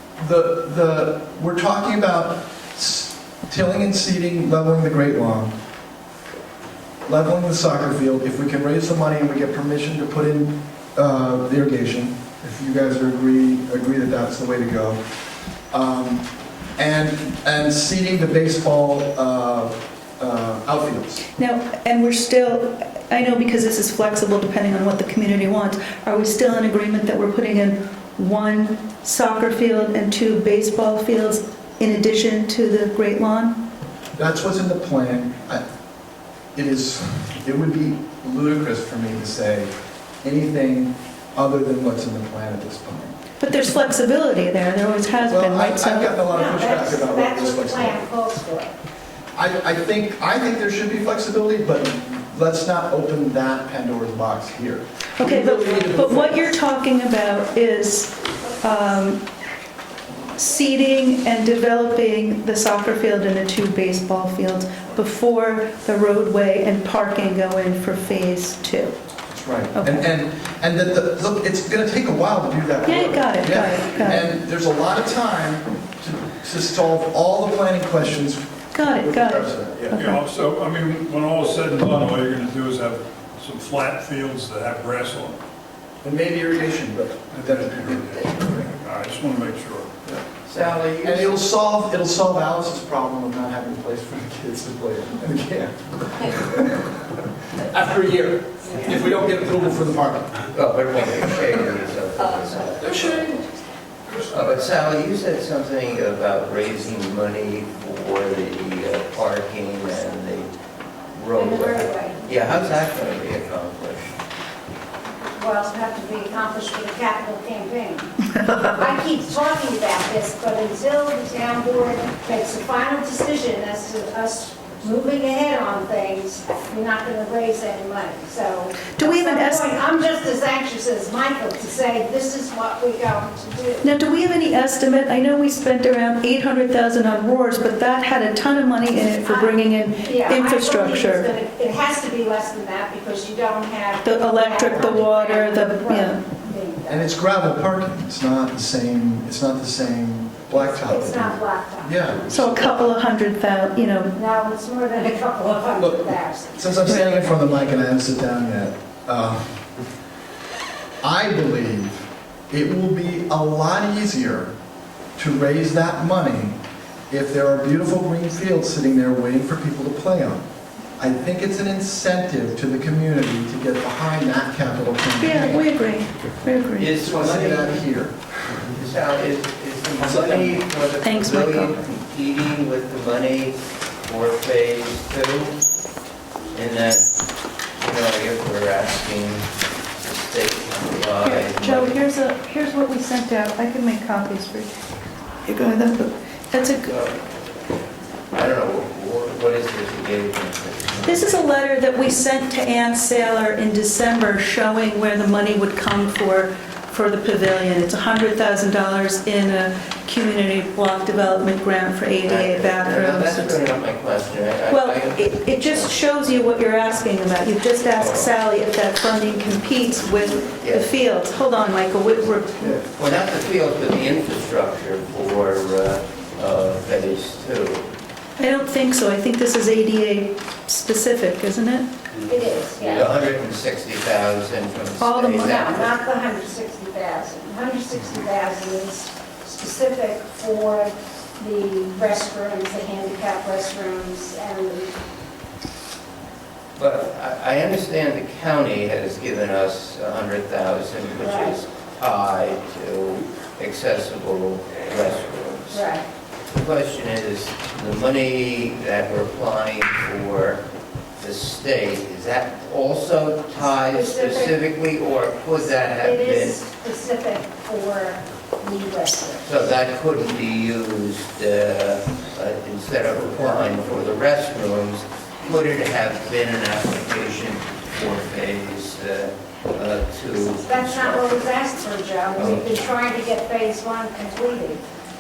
the, the, we're talking about s- tilling and seeding, leveling the Great Lawn, leveling the soccer field. If we can raise the money and we get permission to put in uh, irrigation, if you guys are agree, agree that that's the way to go. Um, And, and seeding the baseball uh, uh, outfields. Now, and we're still, I know because this is flexible depending on what the community wants, are we still in agreement that we're putting in one soccer field and two baseball fields in addition to the Great Lawn? That's what's in the plan. I- It is, it would be ludicrous for me to say anything other than what's in the plan at this point. But there's flexibility there, there always has been, Well, I- right? I've So- gotten a lot of No, that's- pushback about what that's this what looks the like. plan calls for. I, I think, I think there should be flexibility, but let's not open that Pandora's box here. Okay, We really need to but, move but what forward. you're talking about is um, seeding and developing the soccer field and the two baseball fields before the roadway and parking go in for phase two. That's right. Okay. And, and, and that the, look, it's gonna take a while to do that. Yeah, work. got it, got Yeah. it, got it. And there's a lot of time to, to solve all the planning questions. Got it, with got regards it. to that. Yeah. Okay. You know, so, I mean, when all is said and done, all you're gonna do is have some flat fields that have grass on them. And maybe irrigation, but And that that'd be great. I just wanna make sure. Sally, And it'll you- solve, it'll solve Alice's problem of not having a place for the kids to play in the camp. After a year, if we don't get approval for the parking. well, there won't be shading or something. There shouldn't. Uh, But Sally, you said something about raising money for the uh, parking and the And the roadway. roadway, Yeah, how's that going to be accomplished? well, it's have to be accomplished with a capital campaign. I keep talking about this, but until the town board makes a final decision as to us moving ahead on things, we're not going to raise any money, so. Do we have an at es- some point, I'm just as anxious as Michael to say, this is what we're going to do. Now, do we have any estimate? I know we spent around 800,000 on roars, but that had a ton of money in it for bringing in Yeah, I believe it's infrastructure. gonna- It has to be less than that because you don't have. The electric, the water, the- Right. yeah. And it's gravel parking, it's not the same, it's not the same blacktop. It's not blacktop. Yeah. So a couple of hundred thousand, you know, No, it's more than a couple of hundred Look, thousand. Since I'm standing in front of the mic and I haven't sat down yet, uh, I believe it will be a lot easier to raise that money if there are beautiful green fields sitting there waiting for people to play on. I think it's an incentive to the community to get behind that capital campaign. yeah, we agree, we agree. Is Just want to say that money, here. Sally, is is the money for the Thanks, Michael. pavilion competing with the money for phase two? In that, you know, if we're asking the state to Here, provide. Joe, money- here's a, here's what we sent out, I can make copies for you. You go, that- that's a, I don't know, wh- what is this you gave me? this is a letter that we sent to Ann Saylor in December showing where the money would come for, for the pavilion. It's $100,000 in a community block development grant for ADA No, That's bathrooms. really not my question. I- I- Well, I- it, it just shows you what you're asking about. You've just asked Sally if that funding competes with the fields. Hold on, Michael, we- we're, Well, not the field, but the infrastructure for uh, uh, phase two. I don't think so. I think this is ADA specific, isn't it? It is, The yeah. 160,000 from the state. All the No, money. not the hundred sixty thousand. Hundred sixty thousand is specific for the restrooms, the handicap restrooms, and But I I understand the county has given us 100,000, which is tied to accessible restrooms. right. The question is, the money that we're applying for the state, is that also tied Specific. specifically, or could that have It been? is specific for the restrooms. So that couldn't be used, uh, uh, instead of applying for the restrooms, could it have been an application for phase uh, uh, two? That's not what was asked for, Joe. We've been trying to get phase one completed.